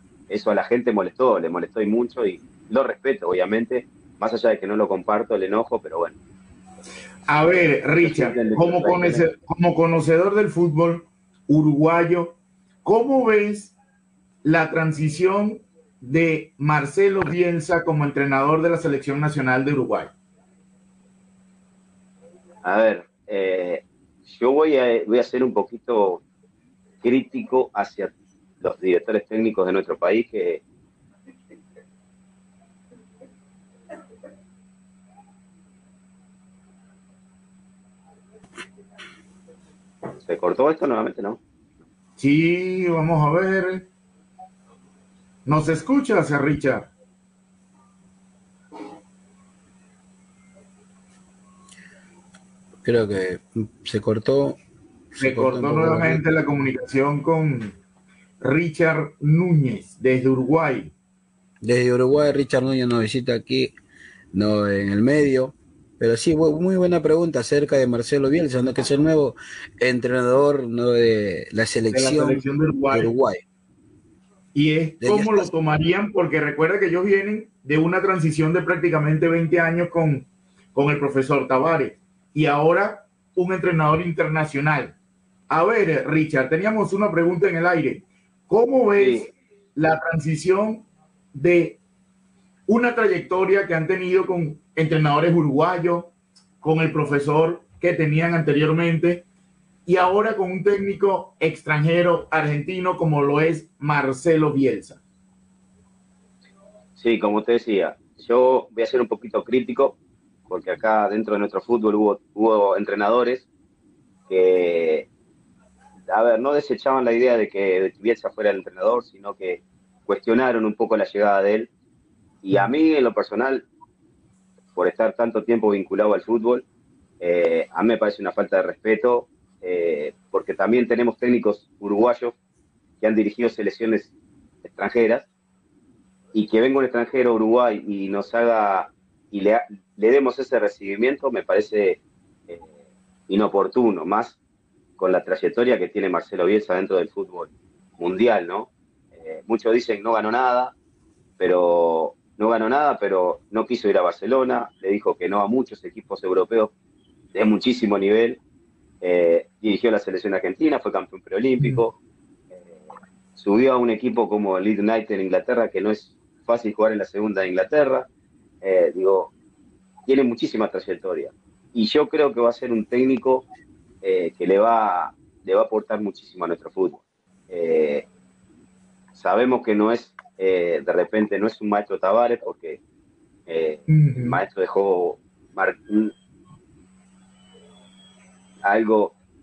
eso a la gente molestó, le molestó y mucho y lo respeto, obviamente, más allá de que no lo comparto, el enojo, pero bueno. A ver, Richard, como, conoce- como conocedor del fútbol uruguayo, ¿cómo ves la transición de Marcelo Bielsa como entrenador de la selección nacional de Uruguay? A ver, eh, yo voy a, voy a ser un poquito crítico hacia los directores técnicos de nuestro país que ¿Se cortó esto nuevamente, no? Sí, vamos a ver. ¿Nos escuchas, Richard? Creo que se cortó. Se cortó nuevamente la comunicación con Richard Núñez desde Uruguay. Desde Uruguay, Richard Núñez nos visita aquí, no en el medio. Pero sí, muy buena pregunta acerca de Marcelo Bielsa, ¿no? que es el nuevo entrenador ¿no? de la selección, selección de Uruguay. de Uruguay. Y es cómo lo tomarían, porque recuerda que ellos vienen de una transición de prácticamente 20 años con, con el profesor Tavares y ahora un entrenador internacional. A ver, Richard, teníamos una pregunta en el aire. ¿Cómo ves la transición de una trayectoria que han tenido con entrenadores uruguayos, con el profesor que tenían anteriormente y ahora con un técnico extranjero argentino como lo es Marcelo Bielsa. Sí, como te decía, yo voy a ser un poquito crítico, porque acá dentro de nuestro fútbol hubo, entrenadores que, a ver, no desechaban la idea de que Bielsa fuera el entrenador, sino que cuestionaron un poco la llegada de él. Y a mí, en lo personal, por estar tanto tiempo vinculado al fútbol, eh, a mí me parece una falta de respeto eh, porque también tenemos técnicos uruguayos que han dirigido selecciones extranjeras, y que venga un extranjero Uruguay y nos haga, y le, demos ese recibimiento, me parece eh, inoportuno, más con la trayectoria que tiene Marcelo Bielsa dentro del fútbol mundial, ¿no? Eh, muchos dicen no ganó nada, pero no ganó nada, pero no quiso ir a Barcelona, le dijo que no a muchos equipos europeos de muchísimo nivel, eh, dirigió la selección argentina, fue campeón preolímpico, subió a un equipo como el Leeds United en Inglaterra, que no es fácil jugar en la segunda de Inglaterra, digo, tiene muchísima trayectoria y yo creo que va a ser un técnico eh, que le va, le va a aportar muchísimo a nuestro fútbol. Eh, sabemos que no es, eh, de repente, no es un maestro Tavares, porque el maestro dejó algo,